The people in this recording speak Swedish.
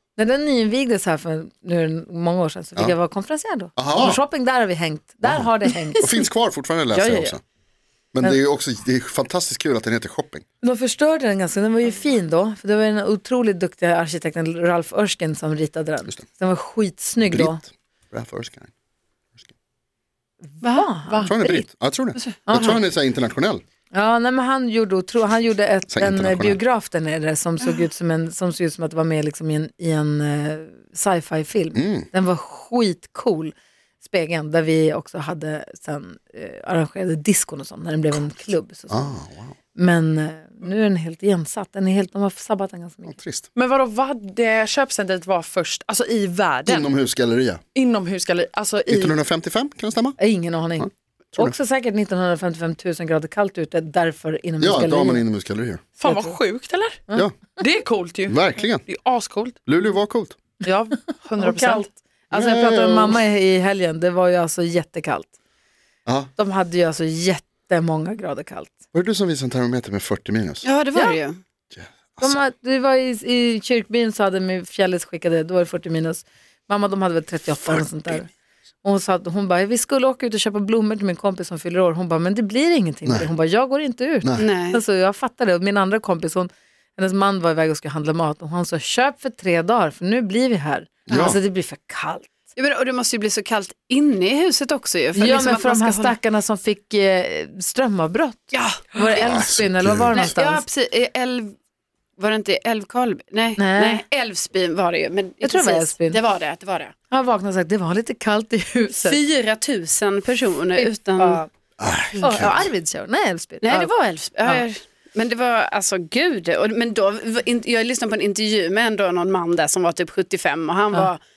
När den nyinvigdes här för nu är det många år sedan så fick jag vara konferencier då. Aha. Och shopping, där har vi hängt. Där har det hängt. Och finns kvar fortfarande läser Ja, ja, jag ja. också. Men det är ju också det är fantastiskt kul att den heter shopping. De förstörde den ganska, den var ju fin då, för det var den otroligt duktiga arkitekten Ralph Erskine som ritade den. Just det. Den var skitsnygg Britt. då. Ralph Erskine. Va? Jag tror han är britt. Ja, jag tror det. Jag tror han är så här internationell. Ja, nej, men han gjorde, otro, han gjorde ett, Så en eh, internationell. biograf där nere som Ah. såg ut som, en, som, såg ut som att det var med liksom i en, i en eh, sci-fi-film. Mm. Den var skitcool, spegeln, där vi också hade sen eh, arrangerade diskon och sånt när den blev en klubb. Så, så. Ah, wow. Men eh, nu är den helt igensatt, den är helt, de har sabbat den ganska mycket. Trist. Men vadå, vad det köpcentret var först, alltså i Mm. världen, Inomhusgalleria. inomhus, eller alltså i... 1955, kan det stämma? Jag har Ingen aning. du? också säkert 1955 000 grader kallt ute, därför inom Ja, då har man inomhusgallerior. Fan vad sjukt eller? Ja, Det är coolt ju. verkligen. Det är ju ascoolt. Luleå var coolt. Ja, 100 Och kallt. procent. Alltså jag pratade med mamma i helgen, det var ju alltså jättekallt. Ja. De hade ju alltså jättemånga grader kallt. Var det du som visade en termometer med 40 minus? Ja, det var det ju. De Alltså. har, det var i, i kyrkbyn så hade min fjällis skickade, då var det 40 minus. Mamma de hade väl 38 eller något sånt där. Och hon sa att hon bara, vi skulle åka ut och köpa blommor till min kompis som fyller år. Hon bara, men det blir ingenting. för det." Hon bara, jag går inte ut. Nej. Alltså, jag fattar det. Och min andra kompis, hon, hennes man var iväg och skulle handla mat och han sa, köp för tre dagar för nu blir vi här. Alltså det blir för kallt. Ja, men, och det måste ju bli så kallt inne i huset också ju. ja, liksom men att för man de här ska hålla- stackarna som fick eh, strömavbrott. Ja, Var det Älvsbyn eller vad var det nej, ja någonstans? precis. I Älv... Var det inte i Älvkarleby? Nej, Nej. nej. Älvsbyn var det ju. Men Jag tror det var precis. Älvsbyn. Det var det, det var det. Han vaknade och sagt, det var lite kallt i huset. 4 000 personer utan... Ja. Ja, Arvidsjaur, nej Älvsbyn. Nej, Ja. det var Älvsbyn. Ja. Men det var alltså gud, och, men då, var in- jag lyssnade på en intervju med ändå någon man där som var typ 75 och han var,